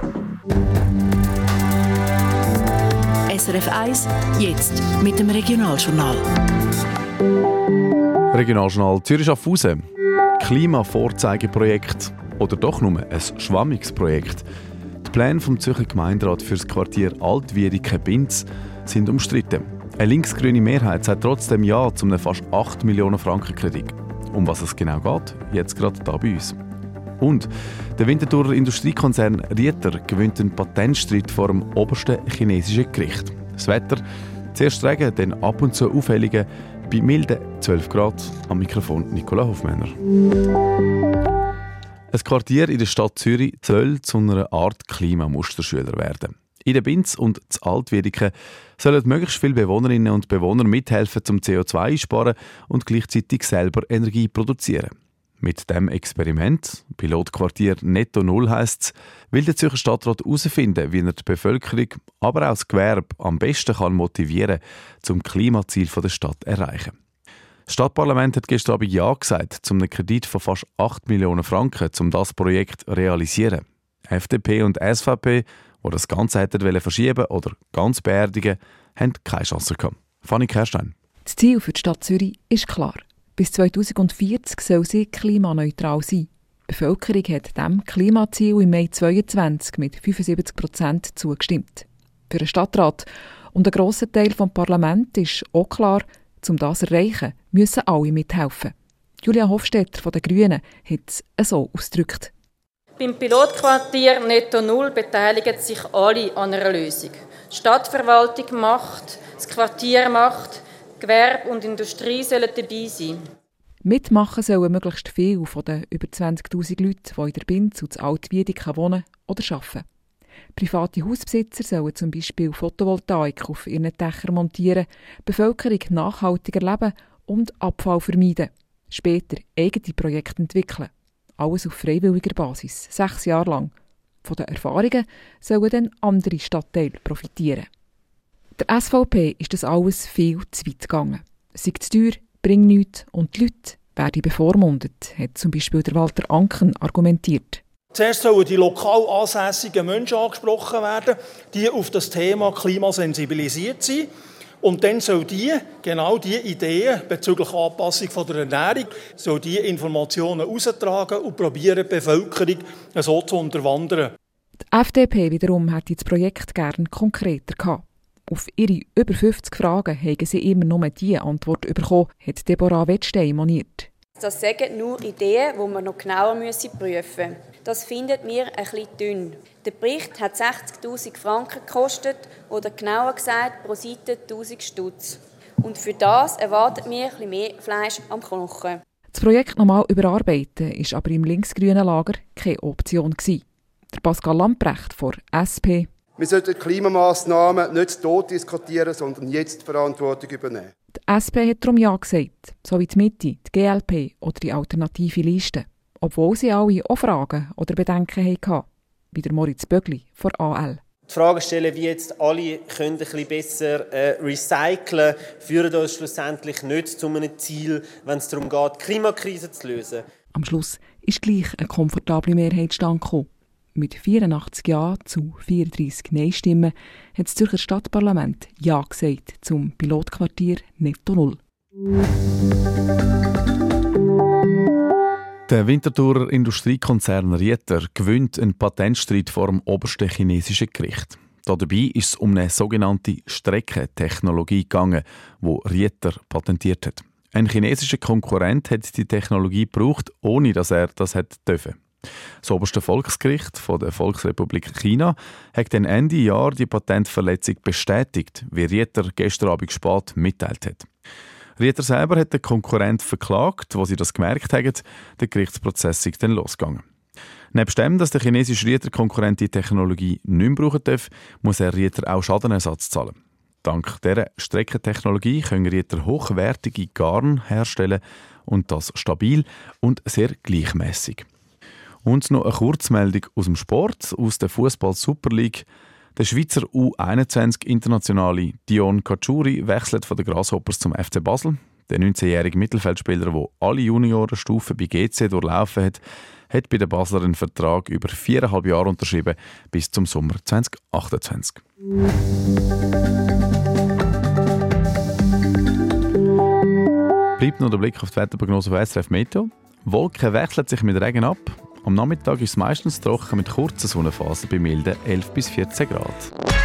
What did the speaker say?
SRF 1, jetzt mit dem Regionaljournal. Regionaljournal Zürich Schaffhausen. Klimavorzeigeprojekt oder doch nur ein schwammiges Projekt. Die Pläne vom Zürcher Gemeinderat für das Quartier Altwiedeke-Binz sind umstritten. Eine linksgrüne Mehrheit sagt trotzdem Ja zum fast 8 Millionen Franken Kredit. Um was es genau geht, jetzt gerade da bei uns. Und der Winterthurer Industriekonzern Rieter gewinnt einen Patentstreit vor dem obersten chinesischen Gericht. Das Wetter, zuerst Regen, dann ab und zu Aufhellungen, bei milden 12 Grad. Am Mikrofon Nicola Hofmänner. Ein Quartier in der Stadt Zürich soll zu einer Art Klimamusterschüler werden. In der Binz und z Altwiedeke sollen möglichst viele Bewohnerinnen und Bewohner mithelfen zum CO2 einsparen und gleichzeitig selber Energie produzieren. Mit dem Experiment, Pilotquartier Netto Null heisst es, will der Zürcher Stadtrat herausfinden, wie er die Bevölkerung, aber auch das Gewerbe am besten kann motivieren kann, zum Klimaziel der Stadt zu erreichen. Das Stadtparlament hat gestern Abend Ja gesagt, zum einen Kredit von fast 8 Millionen Franken, um das Projekt zu realisieren. FDP und SVP, die das Ganze hätten verschieben oder ganz beerdigen, haben keine Chance gehabt. Fanny Kerstein. Das Ziel für die Stadt Zürich ist klar. Bis 2040 soll sie klimaneutral sein. Die Bevölkerung hat dem Klimaziel im Mai 2022 mit 75 Prozent zugestimmt. Für den Stadtrat und einen grossen Teil des Parlaments ist auch klar, um das zu erreichen, müssen alle mithelfen. Julia Hofstetter von den Grünen hat es so ausgedrückt. Beim Pilotquartier Netto Null beteiligen sich alle an einer Lösung. Die Stadtverwaltung macht, das Quartier macht, Gewerbe und Industrie sollen dabei sein. Mitmachen sollen möglichst viele von den über 20.000 Leuten, die in der Binz und Altwiedeke wohnen oder arbeiten. Private Hausbesitzer sollen zum Beispiel Photovoltaik auf ihren Dächern montieren, Bevölkerung nachhaltiger leben und Abfall vermeiden. Später eigene Projekte entwickeln. Alles auf freiwilliger Basis, sechs Jahre lang. Von den Erfahrungen sollen dann andere Stadtteile profitieren. Der SVP ist das alles viel zu weit gegangen. Sei zu teuer, bringt nichts und die Leute werden bevormundet, hat zum Beispiel der Walter Anken argumentiert. Zuerst sollen die lokal ansässigen Menschen angesprochen werden, die auf das Thema Klima sensibilisiert sind. Und dann soll die, genau die Ideen bezüglich Anpassung von der Ernährung, soll die Informationen austragen und probieren, die Bevölkerung so zu unterwandern. Die FDP wiederum hätte das Projekt gern konkreter gehabt. Auf ihre über 50 Fragen haben sie immer nur diese Antwort bekommen, hat Deborah Wettstein moniert. Das sagen nur Ideen, die man noch genauer prüfen müssen. Das findet mir ein bisschen dünn. Der Bericht hat 60.000 Franken gekostet oder genauer gesagt pro Seite 1.000 Stutz. Und für das erwartet mir ein bisschen mehr Fleisch am Knochen. Das Projekt nochmal überarbeiten ist aber im linksgrünen Lager keine Option gewesen. Der Pascal Lamprecht von SP wir sollten Klimamaßnahmen nicht tot diskutieren, sondern jetzt Verantwortung übernehmen. Die SP hat darum Ja gesagt, so wie die Mitte, die GLP oder die alternative Liste. Obwohl sie alle auch Fragen oder Bedenken hatten, wie der Moritz Bögli von AL. Die Frage stellen, wie jetzt alle können ein bisschen besser äh, recyceln, führen uns schlussendlich nicht zu einem Ziel, wenn es darum geht, die Klimakrise zu lösen. Am Schluss ist gleich eine komfortable Mehrheit stand gekommen. Mit 84 Ja zu 34 Nein-Stimmen hat das Zürcher Stadtparlament Ja gesagt zum Pilotquartier Netto Null. Der Winterthurer Industriekonzern Rieter gewinnt einen Patentstreit vor dem obersten chinesischen Gericht. Dabei ist es um eine sogenannte Streckentechnologie gegangen, wo Rieter patentiert hat. Ein chinesischer Konkurrent hat die Technologie gebraucht, ohne dass er das hätte dürfen. Das oberste Volksgericht von der Volksrepublik China hat dann Ende Jahr die Patentverletzung bestätigt, wie Rieter gestern Abend spät mitteilt hat. Rieter selber hat den Konkurrent verklagt, wo sie das gemerkt haben. Der Gerichtsprozess ist dann losgegangen. Neben dem, dass der chinesische Rieter-Konkurrent die Technologie nicht mehr brauchen darf, muss er Rieter auch Schadenersatz zahlen. Dank dieser Streckentechnologie können Rieter hochwertige Garn herstellen und das stabil und sehr gleichmäßig. Und noch eine Kurzmeldung aus dem Sport, aus der Fußball Super League. Der Schweizer U21-Internationale Dion Kachuri wechselt von den Grasshoppers zum FC Basel. Der 19-jährige Mittelfeldspieler, der alle Juniorenstufen bei GC durchlaufen hat, hat bei den Basler einen Vertrag über viereinhalb Jahre unterschrieben bis zum Sommer 2028. Bleibt noch der Blick auf die Wetterprognose von SRF Meteo. Wolken wechseln sich mit Regen ab. Am Nachmittag ist es meistens trocken mit kurzen Sonnenphasen bei milden 11 bis 14 Grad.